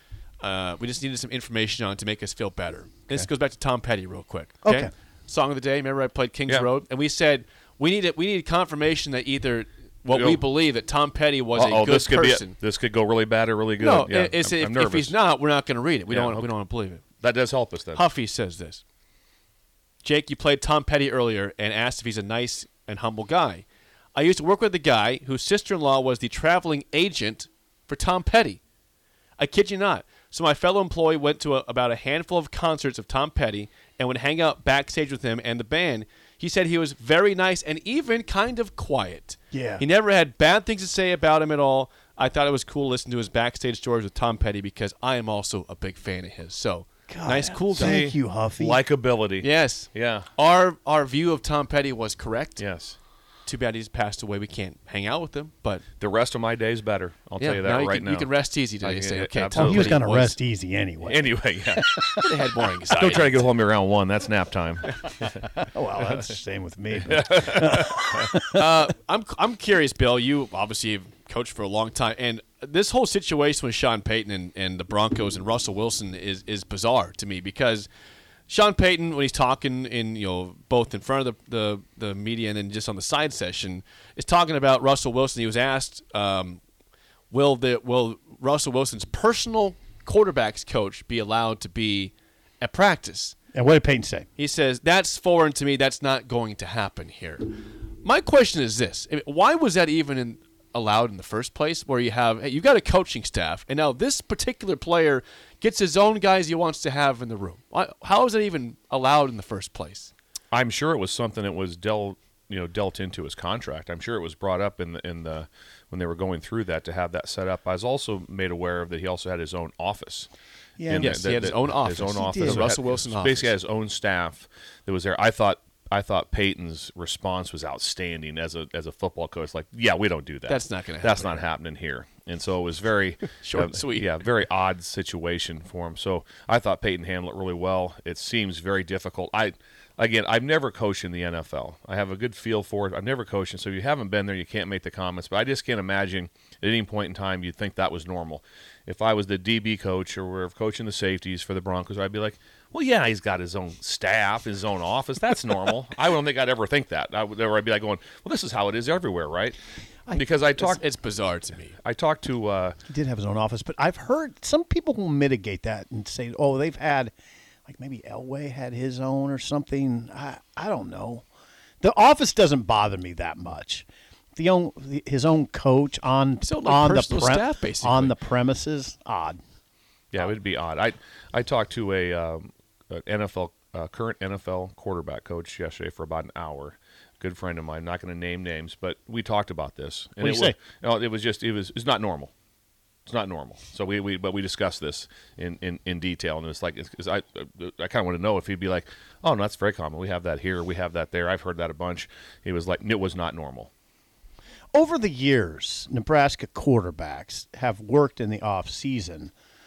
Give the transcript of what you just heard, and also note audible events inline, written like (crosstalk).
uh, we just needed some information on to make us feel better. This goes back to Tom Petty real quick. Okay. Song of the day. Remember I played Kings Yeah. Road and we said we needed we needed confirmation that either what Yeah. we believe that Tom Petty was Oh, a good this could person. be. A, this could go really bad or really good. No, yeah, it's, I'm, if, I'm if nervous. he's not, we're not going to read it. We Yeah, don't. okay. We don't want to believe it. that does help us then. Huffy says this. Jake, you played Tom Petty earlier and asked if he's a nice and humble guy. I used to work with a guy whose sister in law was the traveling agent for Tom Petty. I kid you not. So my fellow employee went to a, about a handful of concerts of Tom Petty and would hang out backstage with him and the band. He said he was very nice and even kind of quiet. Yeah. He never had bad things to say about him at all. I thought it was cool to listen to his backstage stories with Tom Petty because I am also a big fan of his. So God, nice, cool guy. Thank you, Huffy. Likability. Yes. Yeah. Our our view of Tom Petty was correct. Yes. Too bad he's passed away. We can't hang out with him. But The rest of my day's better. I'll yeah, tell you that now you right can, now. you can rest easy today. I- say, yeah, okay, oh, Tom he was Petty going to rest easy anyway. (laughs) Anyway, yeah. They had more anxiety. Don't try to get home around one. That's nap time. oh, (laughs) well, that's the same with me. (laughs) but- Uh, I'm I'm curious, Bill. You obviously have coached for a long time, and this whole situation with Sean Payton and, and the Broncos and Russell Wilson is is bizarre to me because Sean Payton, when he's talking in you know both in front of the the, the media and then just on the side session, is talking about Russell Wilson. He was asked, um, will the will Russell Wilson's personal quarterbacks coach be allowed to be at practice? and what did Peyton say? He says, That's foreign to me. That's not going to happen here. My question is this I mean, Why was that even in, allowed in the first place? Where you have, hey, you got a coaching staff, and now this particular player gets his own guys he wants to have in the room. Why, how is that even allowed in the first place? (laughs) I'm sure it was something that was dealt, you know, dealt into his contract. I'm sure it was brought up in the in the when they were going through that to have that set up. I was also made aware of that he also had his own office. Yeah, In Yes, he had his own office. His own He office. did. So The Russell had- Wilson Basically, had office. his own staff that was there. I thought. I thought Peyton's response was outstanding as a as a football coach. Like, yeah, we don't do that. That's not gonna That's happen not happening here. And so it was very (laughs) uh, Short and sweet. Yeah, very odd situation for him. So I thought Peyton handled it really well. It seems very difficult. I again, I've never coached in the NFL. I have a good feel for it. I've never coached, and so if you haven't been there, you can't make the comments. But I just can't imagine at any point in time you'd think that was normal. If I was the DB coach or were coaching the safeties for the Broncos, I'd be like. Well, yeah, he's got his own staff, his own office. That's normal. (laughs) I don't think I'd ever think that. I would, or I'd be like going, "Well, this is how it is everywhere, right?" Because I It's, talked, it's bizarre to me. I talked to uh, He did have his own office, but I've heard some people will mitigate that and say, "Oh, they've had, like maybe Elway had his own or something." I I don't know. The office doesn't bother me that much. The own the, his own coach on So, like, on the personal staff, basically. on the premises odd. Yeah, it would be odd. I I talked to a um, an NFL uh, current NFL quarterback coach yesterday for about an hour. Good friend of mine. I'm not going to name names, but we talked about this. And What'd it you was, say? No, it was just it was it's not normal. It's not normal. So we, we but we discussed this in, in, in detail, and it's like it's, 'cause I I kind of want to know if he'd be like, oh no, that's very common. We have that here. We have that there. I've heard that a bunch. He was like, it was not normal. Over the years, Nebraska quarterbacks have worked in the off season